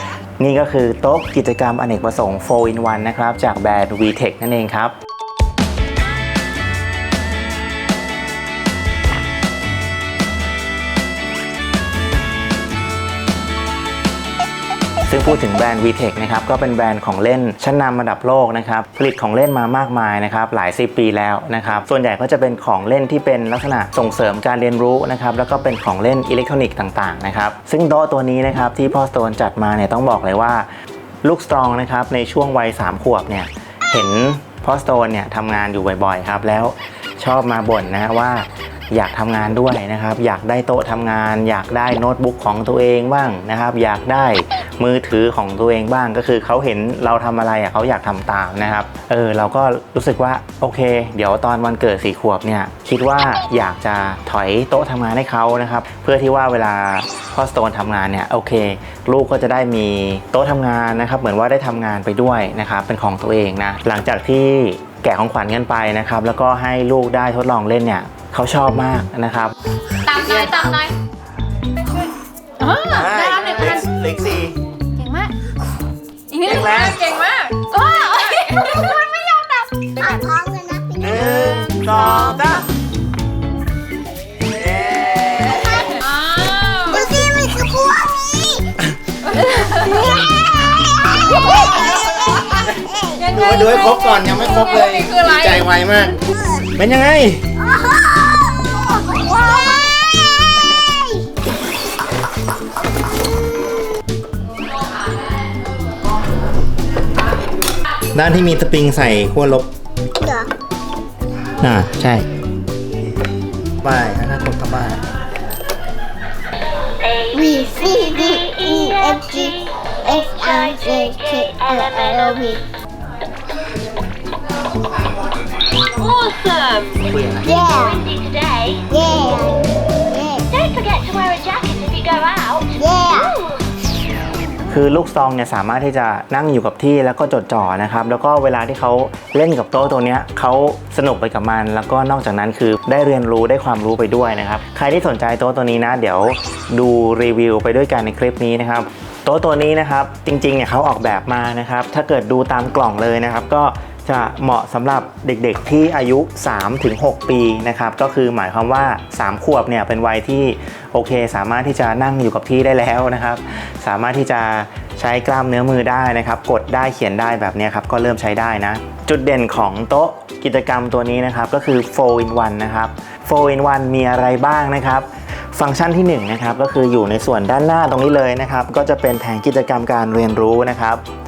นี่ก็คือโต๊ะกิจกรรมอเนกประสงค์4 in 1นะครับจากแบรนด์ VTech นั่นเองครับ พูดถึงแบรนด์ VTech นะครับก็เป็นแบรนด์ของเล่นชั้นนำระดับโลกนะครับผลิตของเล่นมามากมายนะครับหลายสิบปีแล้วนะครับส่วนใหญ่ก็จะเป็นของเล่นที่เป็นลักษณะส่งเสริมการเรียนรู้นะครับแล้วก็เป็นของเล่นอิเล็กทรอนิกส์ต่างๆนะครับซึ่งโต๊ะตัวนี้นะครับที่พ่อสโตนจัดมาเนี่ยต้องบอกเลยว่าลูกสตรองนะครับในช่วงวัย3ขวบเนี่ยเห็นพ่อสโตนเนี่ยทำงานอยู่บ่อยๆครับแล้วชอบมาบ่นนะว่า อยากทำงานด้วยนะครับ อยากได้โต๊ะทำงาน อยากได้โน้ตบุ๊กของตัวเองบ้างนะครับ อยากได้มือถือของตัวเองบ้างก็คือเขาเห็นเราทำอะไรอะเขาอยากทำตามนะครับเออเราก็รู้สึกว่าโอเค เดี๋ยวตอนวันเกิดสี่ขวบเนี่ยคิดว่าอยากจะถอยโต๊ะทำงานให้เขานะครับ เพื่อที่ว่าเวลาพ่อสโตนทำงานเนี่ยโอเค ลูกก็จะได้มีโต๊ะทำงานนะครับเหมือนว่าได้ทำงานไปด้วยนะครับเป็นของตัวเองนะหลังจากที่แกะของขวัญกันไปนะครับแล้วก็ให้ลูกได้ทดลองเล่นเนี่ย เขาชอบมากนะครับตามหน่อยตามหน่อยเออได้รับหนึ่งพันเล็กสี่ เก่งมากอีกนิดเก่งมาก เก่งมากโอ้ยมันไม่ยอมดับเอาพร้อมกันนะพี่หนึ่งสองสามเย้อ้าวดูสิมันคือพวกนี้ยังดูไงดูให้ครบก่อนยังไม่ครบเลยนี่คืออะไรดีใจไวมาก เป็นยังไงว้ ด้านที่มีสปริงใส่ขั้วลบเดี๋ยวอ่า ใช่ป้ายถ้ากดเข้าป้ายวีซีดีอีเอฟจีเอสไอเจเคเอลเอลวี Awesome! คุยอะไรเย่ Windy today. เย่เย่ Don't forget to wear a jacket คือลูกซองเนี่ยสามารถที่จะนั่งอยู่กับที่แล้วก็จดจ่อนะครับ แล้วก็เวลาที่เขาเล่นกับโต๊ะตัวนี้เขาสนุกไปกับมัน แล้วก็นอกจากนั้นคือได้เรียนรู้ได้ความรู้ไปด้วยนะครับ ใครที่สนใจโต๊ะตัวนี้นะ เดี๋ยวดูรีวิวไปด้วยกันในคลิปนี้นะครับ โต๊ะตัวนี้นะครับจริงๆเนี่ยเขาออกแบบมานะครับ ถ้าเกิดดูตามกล่องเลยนะครับ ก็ จะเหมาะสำหรับเด็กๆที่อายุ 3-6 ปีนะครับก็คือหมายความว่า 3 ขวบเนี่ยเป็นวัยที่โอเค สามารถที่จะนั่งอยู่กับที่ได้แล้วนะครับ สามารถที่จะใช้กล้ามเนื้อมือได้นะครับ กดได้เขียนได้แบบนี้ครับก็เริ่มใช้ได้นะ จุดเด่นของโต๊ะกิจกรรมตัวนี้นะครับก็คือ 4 in 1 นะครับ4 in 1 มีอะไรบ้างนะครับฟังก์ชันที่1นงนะครับก็คืออยู่ในส่วนด้านหน้าตรงนี้เลยนะครับ ก็จะเป็นแผงกิจกรรมการเรียนรู้นะครับ